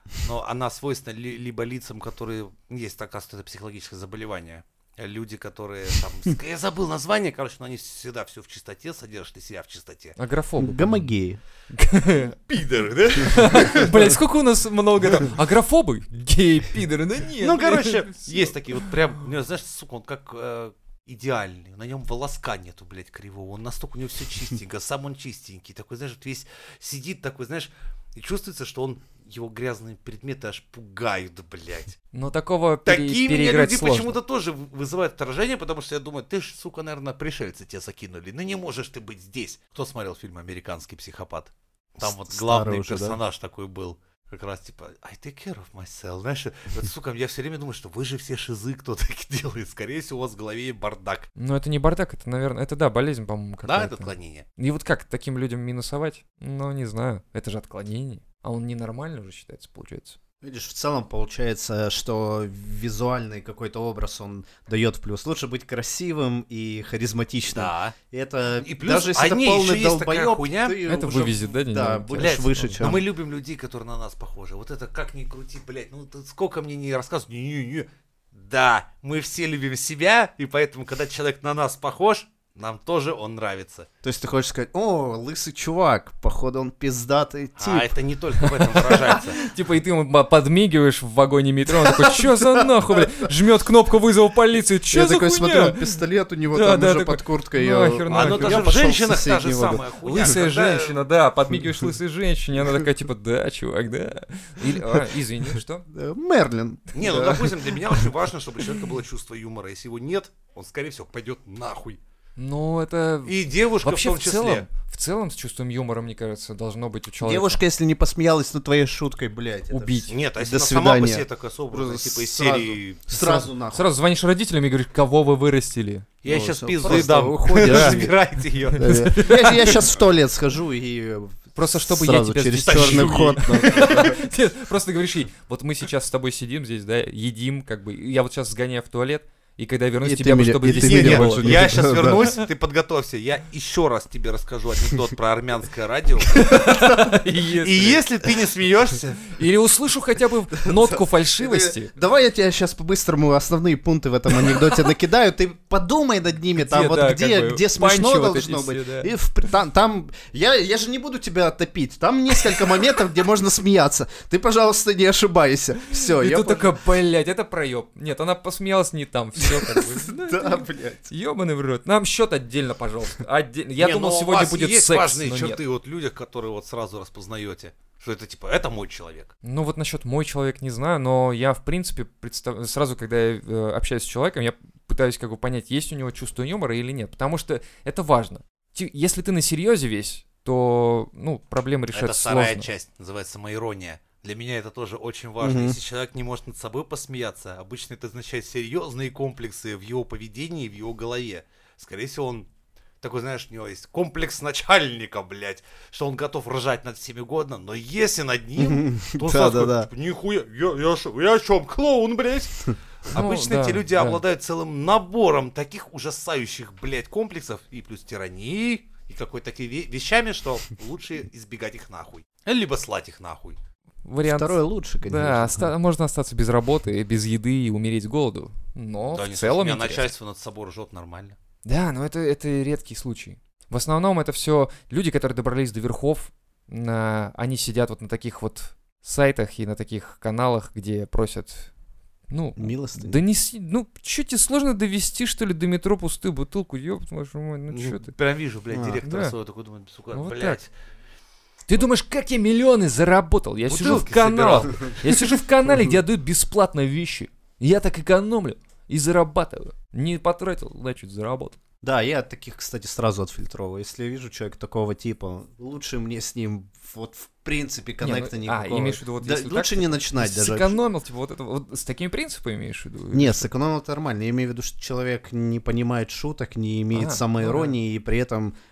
Но она свойственна ли- либо лицам, которые... Есть, оказывается, это психологическое заболевание. Люди, которые там... с- Я забыл название, короче, но они всегда все в чистоте содержат и себя в чистоте. Агрофобы. Гомогеи. Пидоры, да? Блять, сколько у нас много там. Агрофобы? Геи, пидоры, ну нет. Ну, короче, есть такие вот прям, ну, знаешь, сука, он как э, идеальный. На нем волоска нету, блядь, кривого. Он настолько у него все чистенько, сам он чистенький. Такой, знаешь, вот весь сидит такой, знаешь, и чувствуется, что он его грязные предметы аж пугают, блядь. Но такого пере- Такие меня переиграть люди сложно. почему-то тоже в- вызывают отторжение, потому что я думаю, ты ж, сука, наверное, пришельцы тебя закинули. Ну не можешь ты быть здесь. Кто смотрел фильм «Американский психопат»? Там С- вот старый главный уже, да? персонаж такой был. Как раз типа, I take care of myself. Знаешь, вот, сука, я все время думаю, что вы же все шизы, кто так делает. Скорее всего, у вас в голове бардак. Ну, это не бардак, это, наверное, это да, болезнь, по-моему, Да, какая-то. это отклонение. И вот как таким людям минусовать? Ну, не знаю. Это же отклонение. А он ненормально уже считается, получается. Видишь, в целом получается, что визуальный какой-то образ он дает плюс. Лучше быть красивым и харизматичным. Да. И это И плюс даже если они ты полный еще есть такая долбоёб, хуйня. ты Это уже, вывезет, да, Да, немного? будешь Блядь, выше, Но чем. мы любим людей, которые на нас похожи. Вот это как ни крути, блядь, ну ты сколько мне не рассказывают. Не-не-не. Да, мы все любим себя, и поэтому, когда человек на нас похож, нам тоже он нравится. То есть ты хочешь сказать, о, лысый чувак, походу он пиздатый тип. А это не только в этом выражается. Типа, и ты ему ба- подмигиваешь в вагоне метро, он такой, чё за нахуй, бля? Жмет кнопку вызова полиции, чё я за такой хуйня? смотрю, пистолет у него Да, там да, уже такой, под курткой. «Нахер, я- нахер». Оно Я А, ну, даже в пошёл женщинах та соседний же вагон. самая хуйня. Лысая когда- женщина, да, подмигиваешь Хм. лысой женщине, она такая, типа, да, чувак, да. Или, а, извини, что? Э, Мерлин. Не, ну Да. допустим, для меня очень важно, чтобы у человека было чувство юмора. Если его нет, он, скорее всего, пойдет нахуй. Ну, это... И девушка Вообще, в в том числе. целом, в целом, с чувством юмора, мне кажется, должно быть у человека. Девушка, если не посмеялась над твоей шуткой, блядь. это Убить. Нет, а если До она сама по свидания. себе такая собранная, Просто типа из сразу. серии... всё. Сразу нахуй. Сразу звонишь родителям и говоришь, кого вы вырастили? Я Ну, сейчас всё, пизду и просто дам. уходишь. Да. Забирайте ее. Да, Э, Я, сейчас в туалет схожу и э, Просто чтобы я сразу тебя через здесь черный тащу. ход. ну. Нет, Просто говоришь ей, вот мы сейчас с тобой сидим здесь, да, едим, как бы, и я вот сейчас сгоняю в туалет, и когда вернусь, И ты тебя бы, меня- чтобы и здесь ты не, меня было. больше не Я- Я сейчас Да. вернусь, ты подготовься. Я еще раз тебе расскажу анекдот про армянское радио. И Если- если ты не смеешься, Или услышу хотя бы нотку фальшивости. Давай я тебя сейчас по-быстрому основные пункты в этом анекдоте накидаю. Ты подумай над ними, там Где, вот да, где, как бы где смешно панчи вот должно эти быть. все, да. И в при- там, там- я, я же не буду тебя отопить. Там несколько моментов, где можно смеяться. Ты, пожалуйста, не ошибайся. Все, И я ты пон- такая, блядь, это проеб. Нет, она посмеялась не там, все как бы. Да, блядь. Ёбаный в рот. Нам счет отдельно, пожалуйста. Отдельно. Я Не, думал, ну, у сегодня вас будет есть секс, важные но черты нет. вот в людях, которые вот сразу распознаете, что это типа это мой человек. Ну вот насчет мой человек не знаю, но я в принципе представ- сразу, когда я э, общаюсь с человеком, я пытаюсь как бы понять, есть у него чувство юмора или нет, потому что это важно. Ти- Если ты на серьезе весь, то ну проблемы решаются это вторая сложно. часть, называется самоирония. Для меня это тоже очень важно. Мгм. Если человек не может над собой посмеяться, обычно это означает серьезные комплексы в его поведении и в его голове. Скорее всего, он такой, знаешь, у него есть комплекс начальника, блядь, что он готов ржать над всем угодно, но если над ним, то Да, сразу да, такой, да. типа, нихуя, я, я, шо- я чем, клоун, блядь? Ну, Обычно да, эти люди да. обладают целым набором таких ужасающих, блядь, комплексов, и плюс тирании, и какой-то такими ве- вещами, что лучше избегать их нахуй. Либо слать их нахуй. Вариант. Второе лучше, конечно. Да, оста- можно остаться без работы, без еды и умереть с голоду. Но да, в не слушай, у целом меня интересно. начальство над собой ржет нормально. Да, но это, это редкий случай. В основном это все люди, которые добрались до верхов, на- они сидят вот на таких вот сайтах и на таких каналах, где просят, ну, Милостынь. да не, си- ну, чё тебе сложно довести, что ли, до метро пустую бутылку, ёб твою мать, ну чё ты? Прям вижу, блядь, А, директора да. своего, такой думаю, сука, Ну, вот блядь. Ты думаешь, как я миллионы заработал? Я сижу в Бутылки канале, я сижу в канале, где дают бесплатно вещи. Я так экономлю и зарабатываю. Не потратил, значит, заработал. Да, я от таких, кстати, сразу отфильтровываю. Если я вижу человека такого типа, лучше мне с ним вот в принципе коннекта Не, ну, а, никакого. имеешь в виду, вот Да, если так, лучше не начинать Ты даже. Сэкономил, типа, вот это вот с такими принципами имеешь в виду? Нет, сэкономил это нормально. Я имею в виду, что человек не понимает шуток, не имеет А, самоиронии и при этом